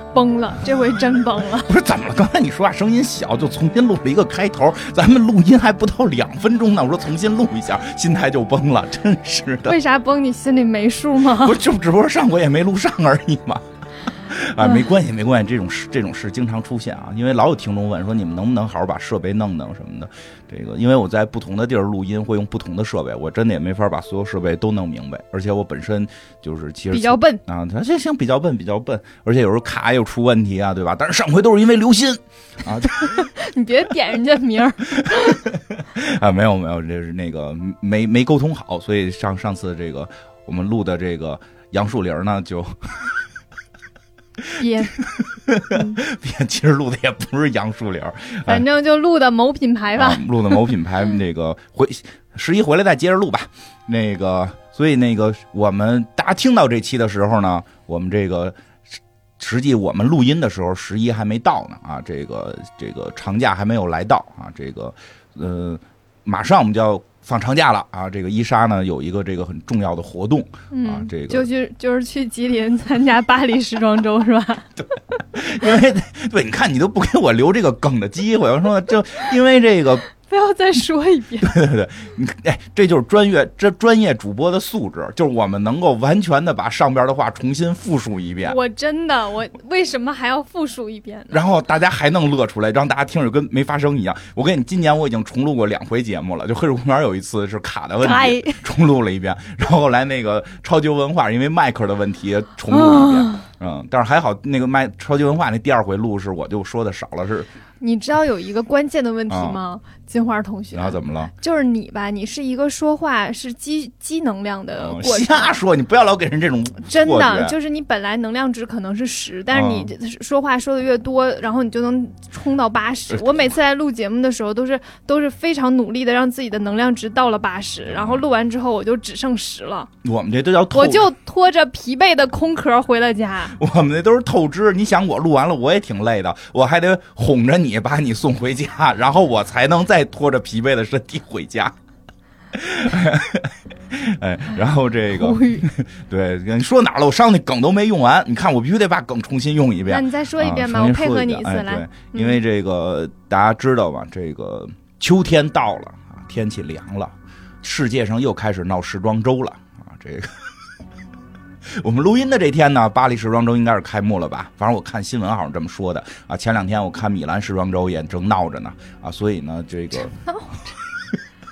崩了，这回真崩了 不是怎么了？刚才你说话声音小，就重新录了一个开头，咱们录音还不到两分钟呢，我说重新录一下，心态就崩了，真是的。为啥崩？你心里没数吗？不是，就只不过上回也没录上而已 嘛。啊，没关系，没关系，这种事这种事经常出现啊，因为老有听众问说你们能不能好好把设备弄弄什么的。这个，因为我在不同的地儿录音会用不同的设备，我真的也没法把所有设备都弄明白，而且我本身就是其实比较笨，啊，他这行比较笨，比较笨，而且有时候卡又出问题啊，对吧？但是上回都是因为刘鑫啊，你别点人家名 儿。啊，没有没有，这是那个没没沟通好，所以上上次这个我们录的这个杨树林呢，就 哎也其实录的也不是杨树林儿，反正就录的某品牌吧啊。，录的某品牌那个回十一回来再接着录吧。那个，所以那个我们大家听到这期的时候呢，我们这个实实际我们录音的时候十一还没到呢啊，这个这个长假还没有来到啊，这个呃，马上我们就要放长假了啊，这个伊莎呢有一个这个很重要的活动，啊嗯，这个就去就是去吉林参加巴黎时装周是 吧？因为 对，你看你都不给我留这个梗的机会，我说就因为这个不要再说一 遍。哎，这就是专业这专业主播的素质，就是我们能够完全的把上边的话重新复述一遍，我真的，我为什么还要复述一遍呢？然后大家还能乐出来，让大家听着跟没发生一样。我跟你，今年我已经重录过两回节目了，就《黑水公园》有一次是卡的问题，重录了一遍，然后后来那个超级文化因为麦克的问题重录了一遍，嗯，但是还好那个麦超级文化那第二回录是我就说的少了，是你知道有一个关键的问题吗，啊金花同学然？后怎么了？就是你吧，你是一个说话是积积能量的嗯呃过程，瞎说，你不要老给人这种真错的觉嗯就是你本来能量值可能是十，但是你这说话说的越多，然后你就能冲到八十呃。我每次来录节目的时候，都是都是非常努力的让自己的能量值到了八十，嗯然后录完之后我就只剩十了，我们这都叫透我就拖着疲惫的空壳回了家。 我们那都是透支。你想，我录完了，我也挺累的，我还得哄着你把你送回家，然后我才能再拖着疲惫的身体回家。 哎，然后这个无语。 对，你说哪儿了？我上那梗都没用完，你看我必须得把梗重新用一遍那。你再说一遍吧，啊、我重新配说合你一一遍次、哎、来。嗯对，因为这个大家知道吧，这个秋天到了啊，天气凉了，世界上又开始闹时装周了啊，这个。 我们录音的这天呢，巴黎时装周应该是开幕了吧？反正我看新闻好像这么说的啊。前两天我看米兰时装周也正闹着呢啊，所以呢，这个闹着，